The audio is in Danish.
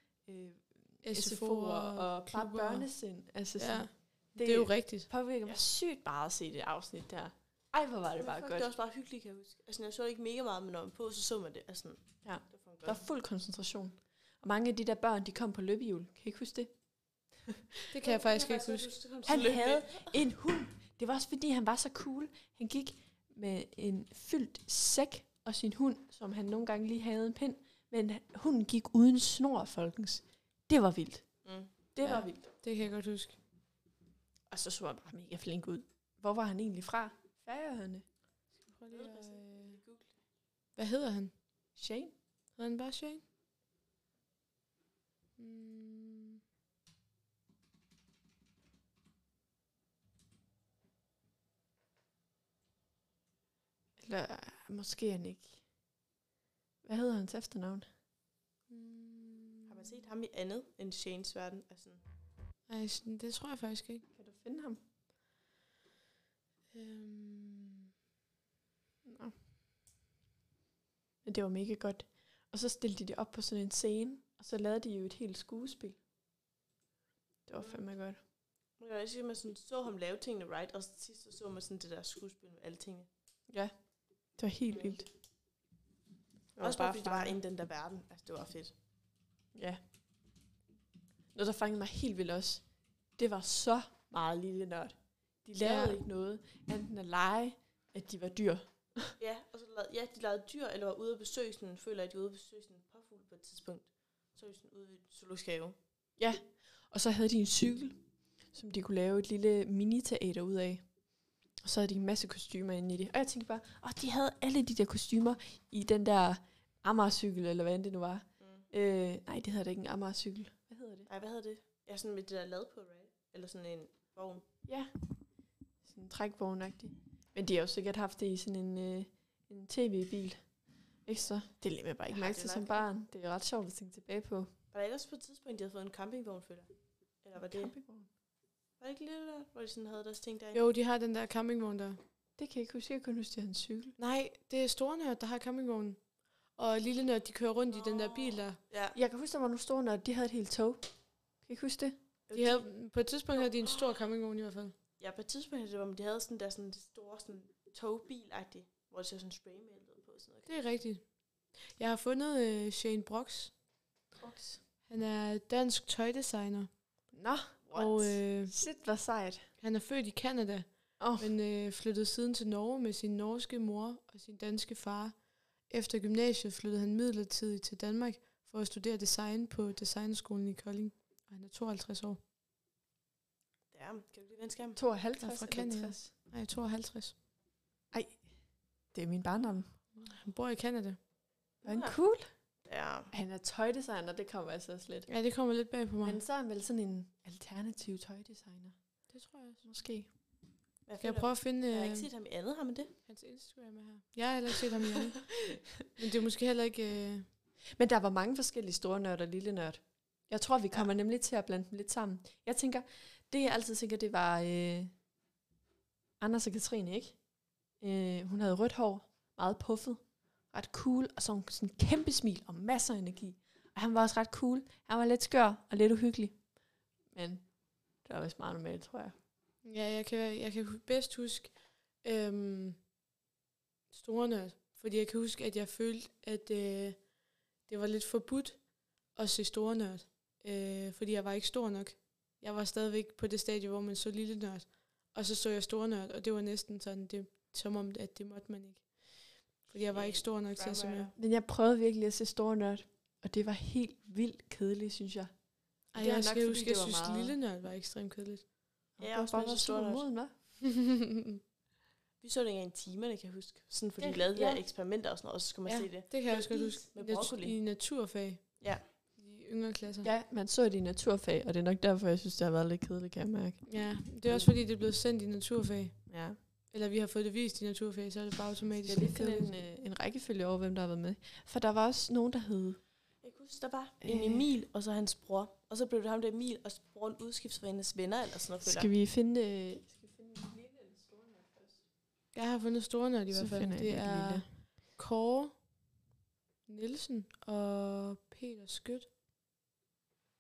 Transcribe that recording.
øh, SFO'er og bare klubber. børnesind. Altså, Ja, sådan, det, det er jo rigtigt. påvirker mig sygt bare at se det afsnit der. Ej, hvor var det bare fuck, godt. Det var også bare hyggeligt, kan jeg huske. Altså, jeg så det ikke mega meget, men når man på, så så man det. Altså, sådan, Ja. Det var Der var godt. fuld koncentration. Og mange af de der børn, de kom på løbehjul. Kan I ikke huske det? Det kan jeg faktisk ikke huske. Han havde en hund. Det var også fordi, han var så cool. Han gik med en fyldt sæk og sin hund, som han nogle gange lige havde en pind. Men hunden gik uden snor, folkens. Det var vildt. Mm. Det Ja. var vildt. Det kan jeg godt huske. Og så så han bare mega flink ud. Hvor var han egentlig fra? Færøerne. Prøv lige at, øh, hvad hedder han? Shane. Hedder han bare Shane? Mm. Eller ah, måske han ikke. Hvad hedder hans efternavn? Mm. Har man set ham i andet end Shanes verden? Altså, Ej, sådan- det tror jeg faktisk ikke. Kan du finde ham? Øhm. Nå. Men det var mega godt. Og så stillede de det op på sådan en scene, og så lavede de jo et helt skuespil. Det var Mm. fandme godt. man kan også sige, at man sådan, så ham lave tingene right, og til sidst så, så man sådan det der skuespil med alle tingene. Det var helt vildt. Det var Også bare fordi det var fanget. inden den der verden. Altså, det var fedt. Ja. Noget, der fangede mig helt vildt også, det var så meget lille nørd. De lavede Ja. ja. ikke noget, enten at lege, at de var dyr. Ja, og så lavede, ja, de lavede dyr, eller var ude at besøge sådan, føler, at de var ude at besøge sådan en påfugl på et tidspunkt. Så var de sådan ude ved zoologisk have. Og så havde de en cykel, som de kunne lave et lille miniteater ud af. Og så havde de en masse kostymer inde i det. Og jeg tænkte bare, åh, de havde alle de der kostymer i den der Amager-cykel, eller hvad end det nu var. Mm. Øh, nej, det hedder da ikke en Amager-cykel. Hvad hedder det? Nej, hvad hedder det? Ja, sådan med det der lad på, right? Eller sådan en vogn. Ja. Sådan en trækvognagtig. Men de har jo sikkert haft det i sådan en, øh, en tv-bil. Ikke så? Det lægger jeg bare ikke Nej, mærke det til er som nok- barn. Det er ret sjovt at tænke tilbage på. Var der ellers på et tidspunkt, de havde fået en campingvogn, føler jeg? Eller var det, Campingvogn. var det ikke lige det der, hvor de sådan havde deres ting derinde? Jo, de har den der campingvogn der. Det kan jeg ikke huske. Jeg kunne huske, at en cykel. Nej, det er Stornørd, der har campingvognen. Og Lille Nørd, de kører rundt i den der bil der. Ja. Jeg kan huske, der var nogle store, når de havde et helt tog. Kan I ikke huske det? De havde, på et tidspunkt havde de en stor campingvogn i hvert fald. Ja, på et tidspunkt, havde det, hvor de havde sådan der sådan det store sådan togbil hvor det så sådan spraymalet ud på. Sådan noget. Det er rigtigt. Jeg har fundet øh, Shane Brox. Box. Han er dansk tøjdesigner. Nå, What? Og øh, shit, hvor sejt. han er født i Kanada, Åh. men øh, flyttede siden til Norge med sin norske mor og sin danske far. Efter gymnasiet flyttede han midlertidigt til Danmark for at studere design på Designskolen i Kolding. Og han er 52 år. Damn, kan du lige vende skærmen? 52 Jeg er fra eller Kenya. 60? Nej, 52. Det er min barndom. Han bor i Kanada. Var han Ja. cool? Ja. Han er tøjdesigner, det kommer altså også lidt. Ja, det kommer lidt bag på mig. Men så er han vel sådan en alternativ tøjdesigner. det tror jeg også. Måske. Hvad Skal jeg føler prøve du? at finde Jeg har øh, ikke set ham i andet, har man det? hans Instagram er her? Jeg har heller ikke set ham i andet. Men det er måske heller ikke... Øh, Men der var mange forskellige store nørd og lille nørd. Jeg tror, vi kommer ja. nemlig til at blande dem lidt sammen. Jeg tænker, det jeg altid tænker, det var øh, Anders og Katrine, ikke? Øh, hun havde rødt hår, meget puffet, ret cool, og sådan, sådan en kæmpe smil og masser af energi. Og han var også ret cool. Han var lidt skør og lidt uhyggelig. Men det var vist meget normalt, tror jeg. Ja, jeg kan, jeg kan hu- bedst huske øhm, store nørd, fordi jeg kan huske, at jeg følte, at øh, det var lidt forbudt at se store nørd, øh, fordi jeg var ikke stor nok. Jeg var stadigvæk på det stadie, hvor man så lille nørd, og så så jeg store nørd, og det var næsten sådan, det, som om, at det måtte man ikke. Fordi jeg var ikke stor nok til at se med. Men jeg prøvede virkelig at se store nørd, og det var helt vildt kedeligt, synes jeg. Ej, Det er jeg nok, skal fordi huske, jeg det var synes, meget- lille nørd var ekstremt kedeligt. Ja, jeg er også med til Store Nørd. moden, hva'? Vi så det ikke engang i timerne, kan jeg huske. Sådan, fordi Ja, de lavede de ja. her eksperimenter og sådan noget, og så skulle man Ja. se det. det kan jeg også godt is huske. med Nat- broccoli. I naturfag. Ja. I yngre klasser. Ja, man så det i naturfag, og det er nok derfor, jeg synes, det har været lidt kedeligt, kan jeg mærke. Ja, det er også fordi, det er blevet sendt i naturfag. Ja. Eller vi har fået det vist i naturfag, så er det bare Jeg automatisk. skal lige finde kedeligt. en, øh, en rækkefølge over, hvem der har været med. For der var også nogen, der hed... Jeg kan huske, der var en Øh. Emil, og så hans bror. Og så blev det ham der Emil, og så broren udskiftet for hendes venner, eller sådan noget, føler Skal vi finde... Øh, Jeg har fundet store nørd i så hvert fald. finder jeg Det den er lille. Kåre Nielsen og Peter Skødt.